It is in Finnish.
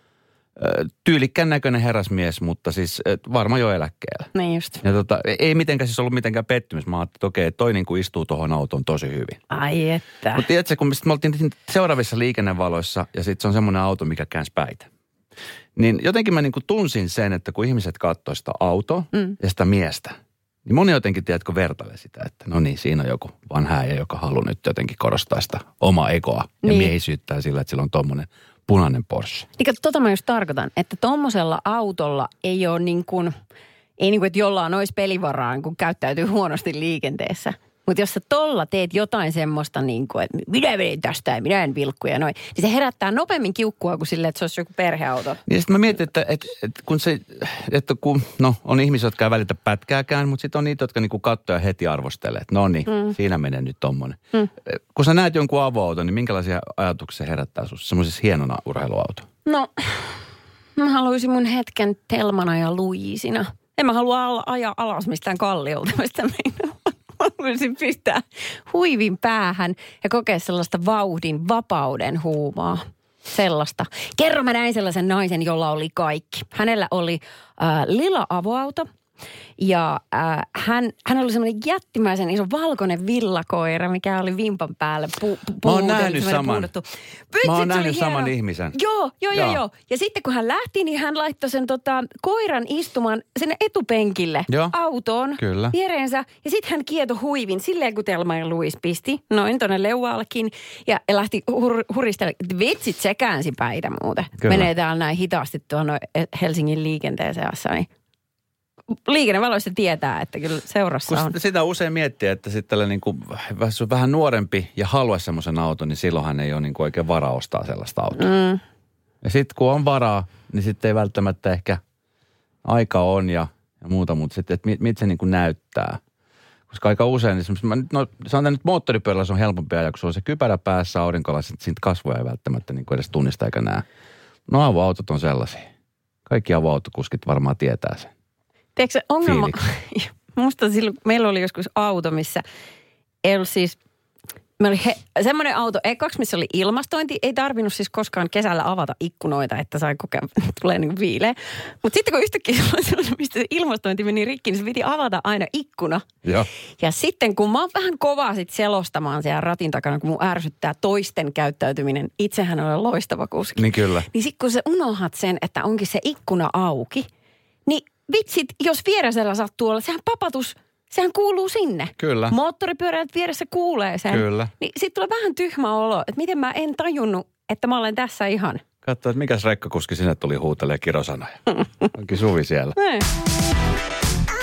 Tyylikkään näköinen herrasmies, mutta siis ö, varmaan jo eläkkeellä. Niin just. Ja tota, ei mitenkään siis ollut mitenkään pettymys. Mä ajattelin, että okei, toi niin kuin istuu tuohon autoon tosi hyvin. Ai että. Mutta tiedätkö, kun me, oltiin seuraavissa liikennevaloissa ja sitten se on semmoinen auto, mikä käänsi päitä. Niin jotenkin mä niinku tunsin sen, että kun ihmiset katsoi sitä autoa mm. ja sitä miestä, niin moni jotenkin, tiedätkö, vertailee sitä, että no niin, siinä on joku vanha äijä, joka haluaa nyt jotenkin korostaa sitä omaa egoa ja Niin. miehisyyttää sillä, että sillä on tommonen punainen Porsche. Niin tota mä just tarkoitan, että tuommoisella autolla ei ole niin kuin, ei niin kuin, että jollain olisi pelivaraa, kun käyttäytyy huonosti liikenteessä. Mutta jos sä tolla teet jotain semmoista, niin kuin, että minä menen tästä ja minä en vilkku ja noin, niin se herättää nopeammin kiukkua kuin silleen, että se olisi joku perheauto. Niin sitten mä mietin, että, että, että kun se, että kun, no on ihmisiä, jotka ei välitä pätkääkään, mutta sitten on niitä, jotka niinku katsoo ja heti arvostelee, että no niin, mm. siinä menee nyt tommonen. Mm. Kun sä näet jonkun avoauton, niin minkälaisia ajatuksia se herättää sinussa semmoisessa hienona urheiluauto? No, mä haluaisin mun hetken Telmana ja Luisina. En mä halua ajaa alas mistään kalliolta, mistä meinaa. Haluaisin pistää huivin päähän ja kokea sellaista vauhdin, vapauden huumaa. Sellaista. Kerro mä näin sellaisen naisen, jolla oli kaikki. Hänellä oli äh, lila avoauto ja äh, hän, hän oli semmoinen jättimäisen iso valkoinen villakoira, mikä oli vimpan päälle pu, pu, Mä oon nähnyt saman. puudottu. Mä oon nähnyt saman hieno. ihmisen. Joo, joo, joo, Joo. Ja sitten kun hän lähti, niin hän laittoi sen tota, koiran istumaan sinne etupenkille Joo. autoon Kyllä. viereensä. Ja sitten hän kieto huivin silleen, kun Telma ja Luis pisti noin tonne leuallekin. Ja, lähti hur, huristelemaan. Vitsit, se käänsi päitä muuten. Kyllä. Menee täällä näin hitaasti tuonne Helsingin liikenteeseen niin liikennevaloista tietää, että kyllä seurassa Kun on. sitä, sitä usein miettii, että sitten tällä niin kuin, jos on vähän nuorempi ja haluaisi semmoisen auton, niin silloinhan ei ole niin kuin oikein varaa ostaa sellaista autoa. Mm. Ja sitten kun on varaa, niin sitten ei välttämättä ehkä aika on ja, ja muuta, mutta sitten, että mit, mit se niin kuin näyttää. Koska aika usein, esimerkiksi, mä no, sanotaan nyt moottoripyörällä se on helpompi ajaa, kun se on se kypärä päässä aurinkolla, sitten siitä kasvoja ei välttämättä niin kuin edes tunnista eikä näe. No avoautot on sellaisia. Kaikki avoautokuskit varmaan tietää sen. Tiedätkö se ongelma, musta silloin, meillä oli joskus auto, missä ei ollut siis, me oli he, semmoinen auto ekaksi, missä oli ilmastointi. Ei tarvinnut siis koskaan kesällä avata ikkunoita, että sai kokea, tulee niin viileä. Mutta sitten kun yhtäkkiä sellainen, mistä se ilmastointi meni rikki, niin se piti avata aina ikkuna. Joo. Ja sitten kun mä oon vähän kovaa sit selostamaan siellä ratin takana, kun mun ärsyttää toisten käyttäytyminen, itsehän olen loistava kuski. Niin kyllä. Niin sitten kun sä unohat sen, että onkin se ikkuna auki, niin vitsit, jos vieresellä sattuu olla, sehän papatus, sehän kuuluu sinne. Kyllä. Moottoripyöräilijät vieressä kuulee sen. Kyllä. Niin sitten tulee vähän tyhmä olo, että miten mä en tajunnut, että mä olen tässä ihan. Katso, että mikäs rekkakuski sinne tuli huutelee kirosanoja. Onkin Suvi siellä. Näin.